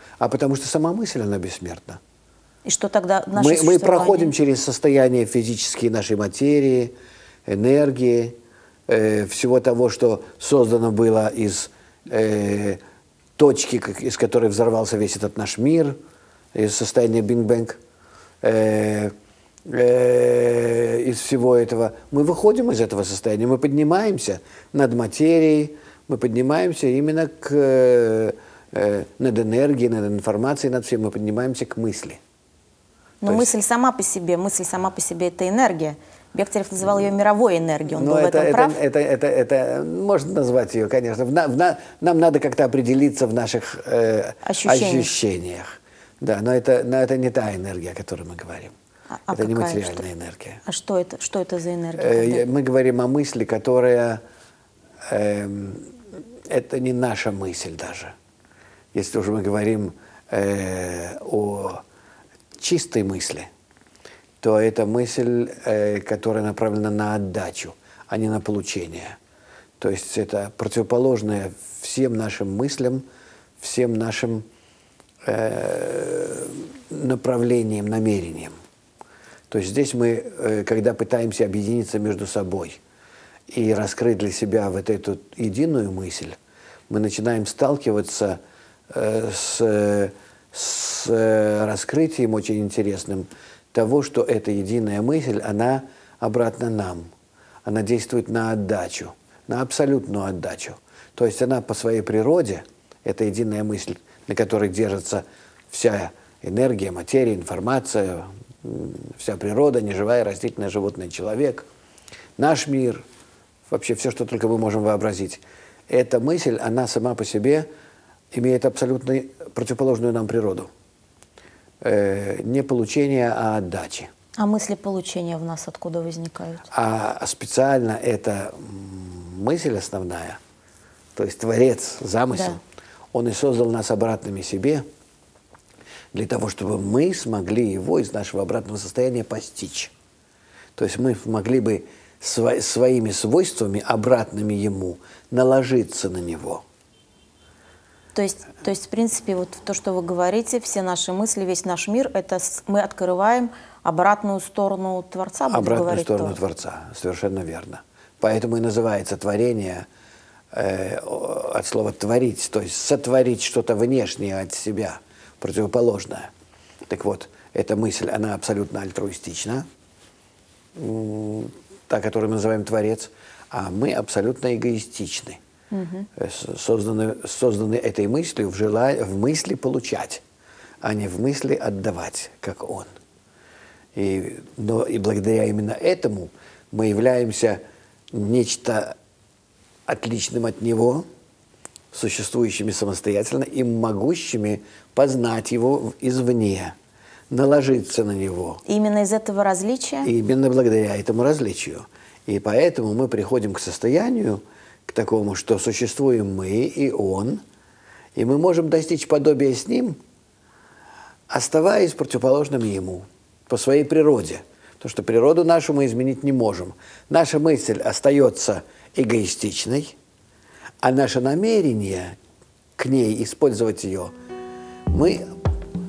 А потому что сама мысль, она бессмертна. И что тогда наше Мы, мы проходим через состояние физической нашей материи, энергии, э, всего того, что создано было из э, точки, как- из которой взорвался весь этот наш мир, из состояния Бинг-Бэнг, э, э, из всего этого. Мы выходим из этого состояния, мы поднимаемся над материей, мы поднимаемся именно к, э, э, над энергией, над информацией, над всем, мы поднимаемся к мысли. Но То есть- мысль сама по себе, мысль сама по себе – это энергия. Бехтерев называл ее мировой энергией. Он Ну, был в это, этом это, прав? это, это, это, можно назвать ее, конечно. В на- в на- нам надо как-то определиться в наших э, Ощущениях. ощущениях. Да, но это, но это не та энергия, о которой мы говорим. А- а это не материальная Что- энергия. А что это, что это за энергия? Э, мы говорим о мысли, которая... эм, это не наша мысль даже. Если уже мы говорим э, о чистой мысли, то это мысль, э, которая направлена на отдачу, а не на получение. То есть это противоположное всем нашим мыслям, всем нашим э, направлениям, намерениям. То есть здесь мы, э, когда пытаемся объединиться между собой и раскрыть для себя вот эту единую мысль, мы начинаем сталкиваться э, с, с э, раскрытием очень интересным того, что эта единая мысль, она обратно нам. Она действует на отдачу, на абсолютную отдачу. То есть она по своей природе, эта единая мысль, на которой держится вся энергия, материя, информация, вся природа, неживая, растительная, животное, человек, наш мир, вообще все, что только мы можем вообразить. Эта мысль, она сама по себе имеет абсолютно противоположную нам природу. Э, не получение, а отдачи. А мысли получения в нас откуда возникают? А специально эта мысль основная, то есть Творец, замысел, Да. он и создал нас обратными себе, для того, чтобы мы смогли его из нашего обратного состояния постичь. То есть мы могли бы сво- своими свойствами, обратными ему, наложиться на него. То есть, то есть, в принципе, вот то, что вы говорите, все наши мысли, весь наш мир, это мы открываем обратную сторону Творца, обратную говорить сторону то. Творца. Совершенно верно. Поэтому и называется творение э, от слова творить, то есть сотворить что-то внешнее от себя, противоположное. Так вот, эта мысль, она абсолютно альтруистична, та, которую мы называем Творец, а мы абсолютно эгоистичны. С- Созданы, созданы этой мыслью в, жела- в мысли получать, а не в мысли отдавать, как Он. И, но и благодаря именно этому мы являемся нечто отличным от него, существующими самостоятельно и могущими познать его извне, наложиться на него. Именно из этого различия именно благодаря этому различию. И поэтому мы приходим к состоянию, к такому, что существуем мы и он, и мы можем достичь подобия с ним, оставаясь противоположными ему по своей природе. Потому что природу нашу мы изменить не можем. Наша мысль остается эгоистичной, а наше намерение к ней использовать ее, мы